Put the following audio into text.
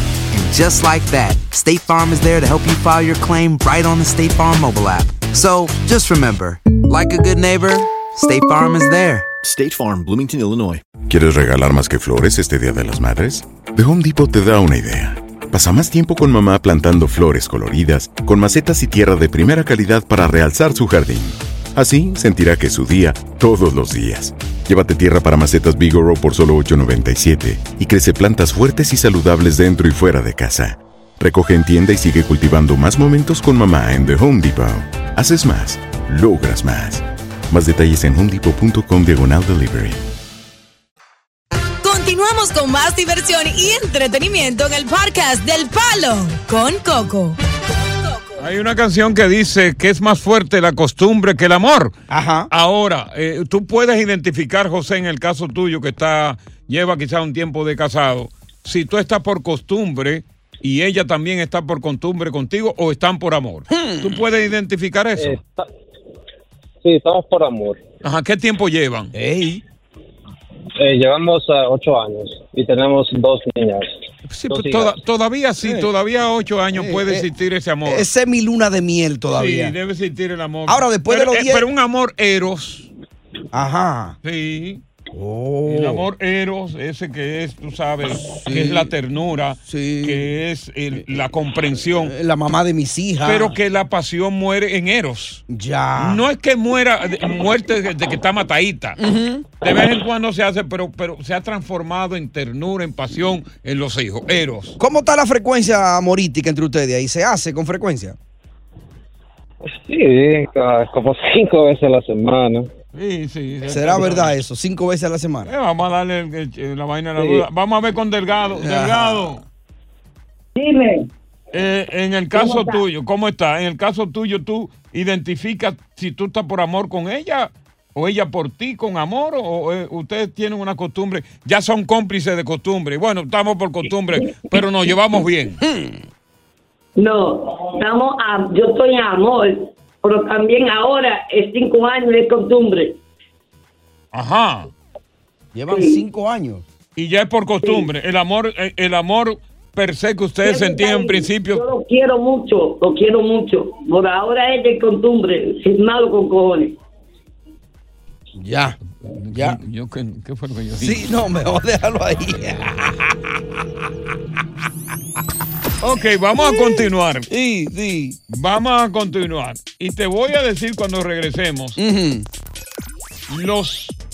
just like that, State Farm is there to help you file your claim right on the State Farm mobile app. So just remember, like a good neighbor, State Farm is there. State Farm, Bloomington, Illinois. ¿Quieres regalar más que flores este Día de las Madres? The Home Depot te da una idea. Pasa más tiempo con mamá plantando flores coloridas, con macetas y tierra de primera calidad para realzar su jardín. Así sentirá que es su día todos los días. Llévate tierra para macetas Bigoro por solo $8.97 y crece plantas fuertes y saludables dentro y fuera de casa. Recoge en tienda y sigue cultivando más momentos con mamá en The Home Depot. Haces más, logras más. Más detalles en homedepot.com diagonal delivery. Continuamos con más diversión y entretenimiento en el podcast del Palo con Coco. Hay una canción que dice que es más fuerte la costumbre que el amor. Ajá. Ahora, eh, tú puedes identificar, José, en el caso tuyo, que está, lleva quizá un tiempo de casado, si tú estás por costumbre y ella también está por costumbre contigo o están por amor. Hmm. ¿Tú puedes identificar eso? Sí, estamos por amor. Ajá, ¿qué tiempo llevan? Eh, llevamos ah, ocho años y tenemos dos niñas. Sí, Dos pues, hijas. toda- todavía sí, todavía a ocho años Eh, puede eh, existir ese amor. Es semiluna de miel todavía. Sí, debe existir el amor. Ahora, después de Pero, los eh, 10. Pero un amor eros. Ajá. Sí. Oh. El amor eros, ese que es, tú sabes, que es la ternura, que es el- la comprensión. La mamá de mis hijas. Ah. Pero que la pasión muere en eros. Ya. No es que muera, de- muerte de, de que está matadita. De vez en cuando se hace, pero, pero se ha transformado en ternura, en pasión, en los hijos. Eros. ¿Cómo está la frecuencia amorística entre ustedes? ¿Ahí se hace con frecuencia? Sí, ca- como cinco veces a la semana. Sí, sí. ¿Será verdad eso? Cinco veces a la semana. Eh, vamos a darle el- el- el- la vaina a la Sí. Ah. duda. Vamos a ver con Delgado. Ajá. Delgado. Dime. Eh, en el ¿Cómo caso está? tuyo, ¿cómo está? En el caso tuyo, ¿tú identificas si tú estás por amor con ella o ella por ti con amor o, o, eh, ustedes tienen una costumbre? Ya son cómplices de costumbre. Bueno, estamos por costumbre, pero nos llevamos bien. No, estamos a- yo estoy en amor, pero también ahora es cinco años de costumbre. Ajá. Llevan Sí. cinco años. Y ya es por costumbre. El amor, eh, el amor per se que ustedes sentían en Yo principio. lo quiero mucho, lo quiero mucho. Por ahora es de costumbre, sin malo con cojones. Ya. Ya. Yo, ¿qué, qué fue lo que yo dije? Sí, no, mejor déjalo ahí. Ok, vamos a continuar. Sí, sí. Vamos a continuar. Y te voy a decir cuando regresemos los